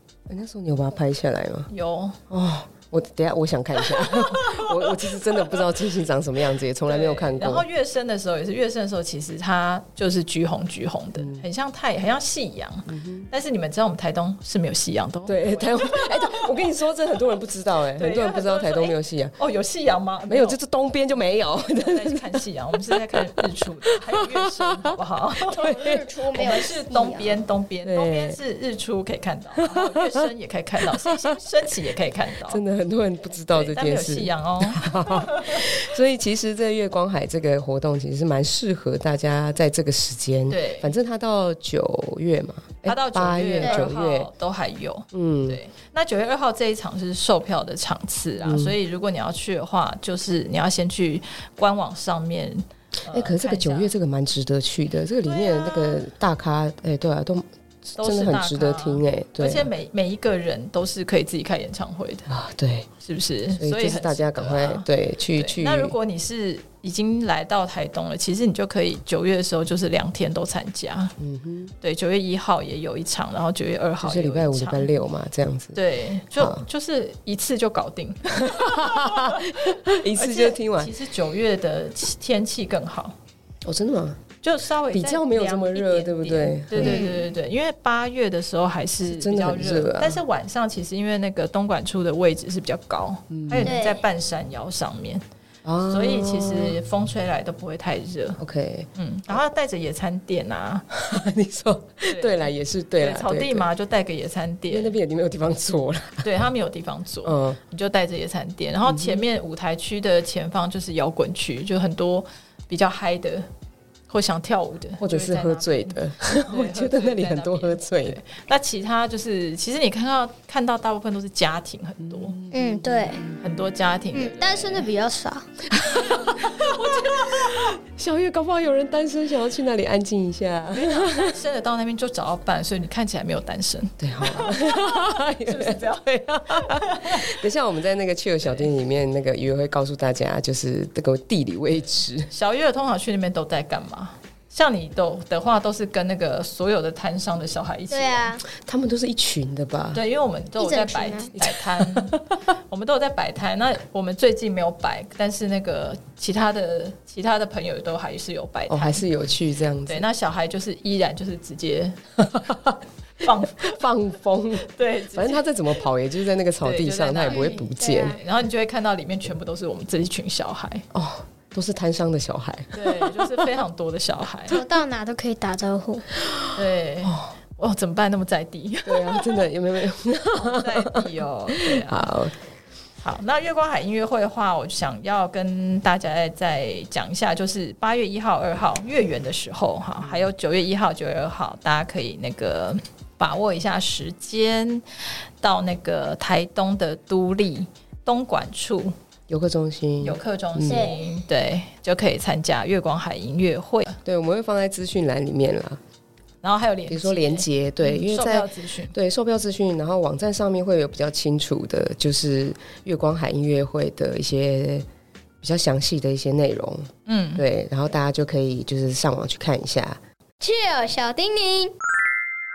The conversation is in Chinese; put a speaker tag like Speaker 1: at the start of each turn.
Speaker 1: 哎那时候你有把它拍下来吗？
Speaker 2: 有
Speaker 1: 哦，我等一下我想看 一下，我我其实真的不知道金星长什么样子，也从来没有看
Speaker 2: 对然后
Speaker 1: 过。
Speaker 2: 月升的时候也是月升的时候，其实它就是橘红橘红的，
Speaker 1: 嗯
Speaker 2: 很像太很像夕阳。但是你们知道我们台东是没有夕阳的哦。
Speaker 1: 对，台湾，哎、对我跟你说，这很多人不知道、哎，
Speaker 2: 对
Speaker 1: 很多人不知道台东没有夕阳，
Speaker 2: 哦，有夕阳吗？
Speaker 1: 没有，就
Speaker 2: 就是
Speaker 1: 东边就没有。
Speaker 2: 是在看夕阳，我们是在看日出的，还有月升，好不好？
Speaker 3: 日出没
Speaker 2: 我
Speaker 3: 有啊
Speaker 2: 们是东
Speaker 3: 夕阳，
Speaker 2: 边，东边，
Speaker 1: 对
Speaker 2: 东边是日出可以看到，然后月升也可以看到，所以升起也可以看到，
Speaker 1: 真的很多人不知道这
Speaker 2: 对但没
Speaker 1: 件
Speaker 2: 有
Speaker 1: 事哎
Speaker 2: 夕，阳哦。
Speaker 1: 所以其实这月光海这个活动其实是蛮适合大家在这个时间。
Speaker 2: 对
Speaker 1: 反正它到九月嘛，哎
Speaker 2: 它到九
Speaker 1: 八
Speaker 2: 月
Speaker 1: 九
Speaker 2: 二
Speaker 1: 月
Speaker 2: 号，都还有。
Speaker 1: 嗯，嗯
Speaker 2: 对，那九月二号这一场是售票的场次啊，所以如果你要去的话，就是你要先去官网上面。
Speaker 1: 哎、
Speaker 2: 呃
Speaker 1: 可是这
Speaker 2: 看
Speaker 1: 个
Speaker 2: 一下啊
Speaker 1: 九月这个蛮值得去的，这个里面那个大咖，哎、对啊，都
Speaker 2: 都是
Speaker 1: 真的
Speaker 2: 大
Speaker 1: 很
Speaker 2: 咖
Speaker 1: 值得听、哎，对
Speaker 2: 而且每每一个人都是可以自己开演唱会的，
Speaker 1: 啊，对，
Speaker 2: 是不是？
Speaker 1: 所以
Speaker 2: 所以
Speaker 1: 就是
Speaker 2: 很
Speaker 1: 大家
Speaker 2: 值
Speaker 1: 赶
Speaker 2: 得
Speaker 1: 快、
Speaker 2: 啊
Speaker 1: 对去
Speaker 2: 对
Speaker 1: 去。
Speaker 2: 那如果你是已经来到台东了，其实你就可以九月的时候就是两天都参加。
Speaker 1: 嗯哼，
Speaker 2: 对，九月一号也有一场，然后九月二
Speaker 1: 就
Speaker 2: 号
Speaker 1: 是
Speaker 2: 也
Speaker 1: 礼
Speaker 2: 有
Speaker 1: 拜五、
Speaker 2: 一
Speaker 1: 礼
Speaker 2: 场
Speaker 1: 拜。六嘛，这样子，
Speaker 2: 对，就
Speaker 1: 好
Speaker 2: 就是一次就搞定，
Speaker 1: 一次就听
Speaker 2: 而
Speaker 1: 完
Speaker 2: 且。其实九月的气天气更好，
Speaker 1: 哦，真的吗？
Speaker 2: 就稍微
Speaker 1: 比
Speaker 2: 再
Speaker 1: 较没有这么
Speaker 2: 凉一
Speaker 1: 热
Speaker 2: 点
Speaker 1: 对不
Speaker 2: 点
Speaker 1: 对嗯
Speaker 2: 对对对对对，因为八月的时候还
Speaker 1: 是
Speaker 2: 是
Speaker 1: 真
Speaker 2: 比
Speaker 1: 的
Speaker 2: 较
Speaker 1: 很热啊
Speaker 2: 但是晚上其实因为那个东莞处的位置是比较高，
Speaker 1: 嗯
Speaker 2: 还有你在半山腰上面，
Speaker 1: 啊，
Speaker 2: 所以其实风吹来都不会太热。
Speaker 1: OK，
Speaker 2: 嗯，然后带着野餐垫啊，
Speaker 1: 你说对啦，也是对啦，
Speaker 2: 草地，嘛就带个野餐
Speaker 1: 对对因为那
Speaker 2: 垫，
Speaker 1: 边已经没有地方坐了。
Speaker 2: 对他们有地方坐，
Speaker 1: 嗯，
Speaker 2: 你就带着野餐垫。然后前面舞台区的前方就是摇滚区，就很多比较嗨的或想跳舞的，
Speaker 1: 或者是喝醉的，
Speaker 2: 就会在那边，
Speaker 1: 我觉得那里很多喝
Speaker 2: 喝。
Speaker 1: 醉的
Speaker 2: 对。那其他就是，其实你看到看到大部分都是家庭，很多、
Speaker 3: 嗯，对，
Speaker 2: 很多家庭的
Speaker 3: 嗯
Speaker 2: 人，，
Speaker 3: 单身的比较少，
Speaker 1: 小月，搞不好有人单身想要去那里安静一下。
Speaker 2: 单身的到那边就找到伴，所以你看起来没有单 身。
Speaker 1: 对，好了，是不是这样？对啊。等一下，我们在那个去友小店里面，那个鱼儿会告诉大家，就是这个地理位置。
Speaker 2: 小月通常去那边都在干嘛？像你都的话，都是跟那个所有的摊商的小孩一起。
Speaker 3: 对啊，
Speaker 1: 他们都是一群的吧？
Speaker 2: 对，因为我们都有在摆
Speaker 3: 一整群
Speaker 2: 摆摊， 我们都有在摆摊。那我们最近没有摆，但是那个其他的其他的朋友都还是有摆
Speaker 1: 哦，
Speaker 2: 摊。
Speaker 1: 还是有趣这样子
Speaker 2: 对，那小孩就是依然就是直接 放
Speaker 1: 放 风。
Speaker 2: 对，直
Speaker 1: 反正
Speaker 2: 接
Speaker 1: 他再怎么跑，也就是在那个草地
Speaker 2: 对就在
Speaker 1: 上，他
Speaker 2: 那
Speaker 1: 也
Speaker 2: 里
Speaker 1: 不会不见。
Speaker 2: 对，然后你就会看到里面全部都是我们这一群小孩，
Speaker 1: 哦，都是摊商的小孩。
Speaker 2: 对，就是非常多的小 孩，
Speaker 3: 我到哪都可以打招呼。
Speaker 2: 对。哦，怎么办？那么在地，
Speaker 1: 对啊，真的有没有？
Speaker 2: 在地哦，对啊。
Speaker 1: 好，
Speaker 2: 好，那月光海音乐会的话，我想要跟大家再再讲一下，就是八月一号、二号月圆的时候
Speaker 1: 嗯
Speaker 2: 哈，还有九月一号、九月二号，大家可以那个把握一下时间，到那个台东的都立东莞处
Speaker 1: 游客中心
Speaker 2: 游客中心，
Speaker 1: 嗯
Speaker 2: 对，就可以参加月光海音乐会，
Speaker 1: 对，我们会放在资讯栏里面啦。
Speaker 2: 然后还有连
Speaker 1: 比如说连接，对，因为
Speaker 2: 售
Speaker 1: 在
Speaker 2: 票资讯，
Speaker 1: 对，嗯售票资讯，然后网站上面会有比较清楚的，就是月光海音乐会的一些比较详细的一些内容。
Speaker 2: 嗯，
Speaker 1: 对，然后大家就可以就是上网去看一下。
Speaker 3: Chill 小叮咛，